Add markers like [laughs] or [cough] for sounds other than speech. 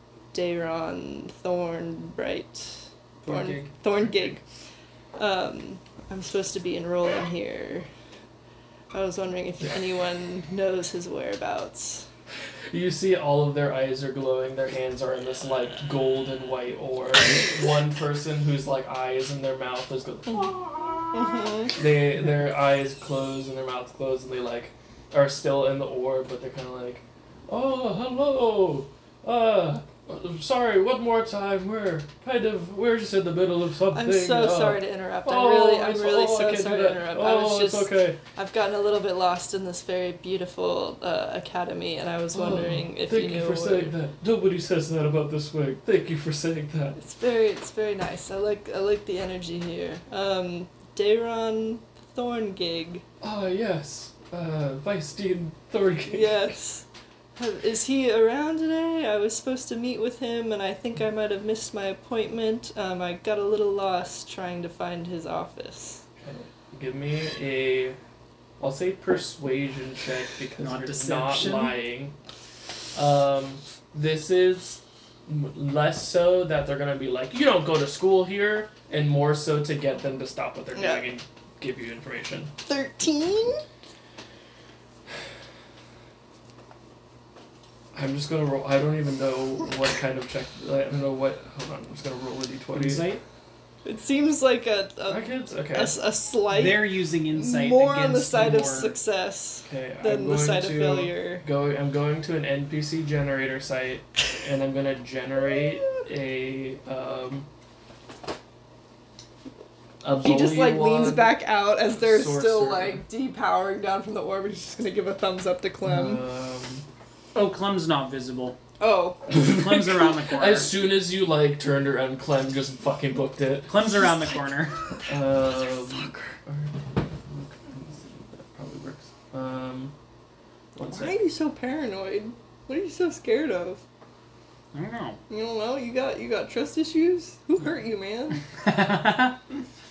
Dayron Thornbright. Thorn, Thorngig. Thorn gig. Um, I'm supposed to be enrolling here. I was wondering if anyone knows [laughs] his whereabouts. You see, all of their eyes are glowing. Their hands are in this like gold and white orb. One person whose like eyes and their mouth is go- Mhm. they their eyes close and their mouth closed and they like are still in the orb, but they're kind of like, oh hello, uh. Sorry, one more time. We're kind of we're just in the middle of something. I'm so uh, sorry to interrupt. I'm Oh, really, I'm it's- really oh, I so can't do sorry to that. interrupt. Oh, I was just, it's okay. I've gotten a little bit lost in this very beautiful uh, academy, and I was wondering Oh, if thank you you, knew. for where- saying that. Nobody says that about this wig. Thank you for saying that. It's very, it's very nice. I like, I like the energy here. Um, Dayron Thorngig. Ah, yes. Uh, Vice Dean [laughs] Thorgate. Yes. Have- Is he around today? I was supposed to meet with him, and I think I might have missed my appointment. Um, I got a little lost trying to find his office. Give me a. I'll say persuasion check because Not you're deception. not lying. Um, this is m- less so that they're gonna be like, you don't go to school here, and more so to get them to stop what they're Yeah. doing and give you information. 13? I'm just gonna roll. I don't even know what kind of check. I don't know what. Hold on. I'm just gonna roll a d20. Insight? It seems like a, a, I can. a Okay. s- a slight, They're using insight more against on the side of more- success Okay. I'm than the going side to of failure. Go. I'm going to an NPC generator site, and I'm gonna generate a um. A He just like leans Bullywog. back out as they're still sorcerer. like depowering down from the orb, and he's just gonna give a thumbs up to Clem. Uh, um, Oh, Clem's not visible. oh, [laughs] Clem's around the corner. As soon as you like turned around, Clem just fucking booked it. Clem's around the corner. [laughs] Um, alright, that probably works. Um, one why are sec. you so paranoid? What are you so scared of? I don't know. You don't know. You got you got trust issues. [laughs] Who hurt you, man? Can